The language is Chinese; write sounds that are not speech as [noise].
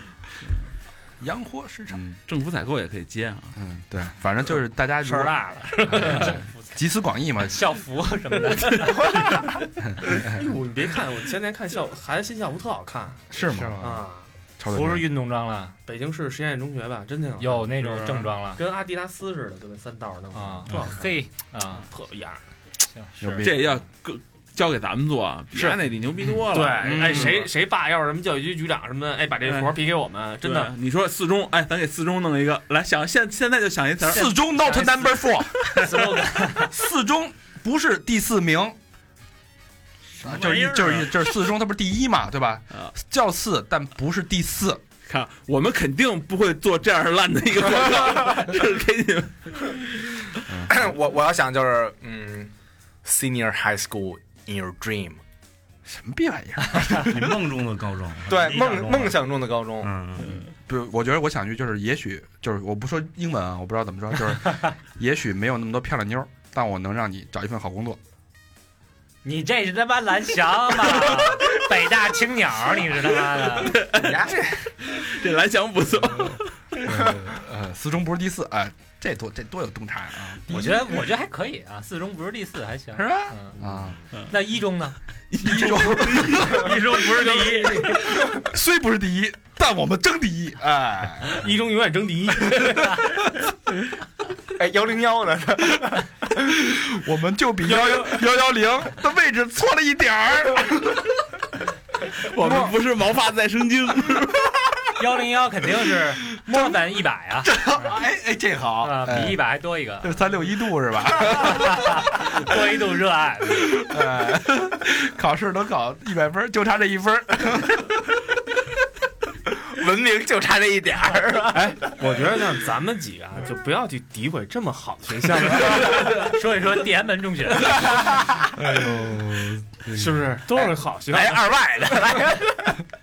洋货市场，政府采购也可以接啊。嗯，对，反正就是大家如事果儿大了，集思广益嘛，校服啊什么的，哎呦，你别看我前天看 [laughs] 校孩子新校服特好看，是吗？啊，超不是运动装了，北京市实验中学吧，真挺好看有那种正装了跟阿迪达斯似的，就跟三道儿那种啊特好看嘿啊，特有样儿。牛逼这也要更交给咱们做，啊，比是他那里牛逼多了。对，嗯哎，谁谁爸要是什么教育局局长什么的，哎，把这活儿批给我们，真的对，你说四中， [clears throat] 哎，咱给四中弄一个，来想现现在就想一词儿，四中 not number four，四中不是第四名，啊就是一就是一就是四中，它不是第一嘛，对吧？叫四，但不是第四。看，我们肯定不会做这样烂的一个广 [laughs] 告，这是给你们。 [laughs] 我我要想就是，嗯，senior high school in your dream，什么逼玩意儿？啊你梦中的高中，对理想中啊梦的梦想中的高中，嗯，不，我觉得我想句就是，也许就是我不说英文啊，我不知道怎么说，就是也许没有那么多漂亮妞儿，但我能让你找一份好工作。你这是他妈蓝翔吧？北大青鸟，你是他妈的，哎你丫这这蓝翔不错，呃呃，四中不是第四啊，这多这多有洞察啊！我觉得我觉得还可以啊，四中不是第四，还行，是吧？ [laughs] 啊，嗯那一中呢？一中一中不是第一， [laughs] 虽不是第一，但我们争第一，哎，一中永远争第 [laughs] 一。哎，幺零幺呢？我们就比幺幺幺幺零的位置错了一点儿。我们不是毛发再生精，幺零幺肯定是摸咱一百啊，哎哎，这好啊，比一百还多一个，这三六一度是吧？多一度热爱，哎，考试能考一百分儿，就差这一分儿。文明就差这一点儿。 [laughs] 哎，我觉得像咱们几个啊，就不要去诋毁这么好的学校了，说一说地安门中学，哎呦，是不是都是好学校？来二外的，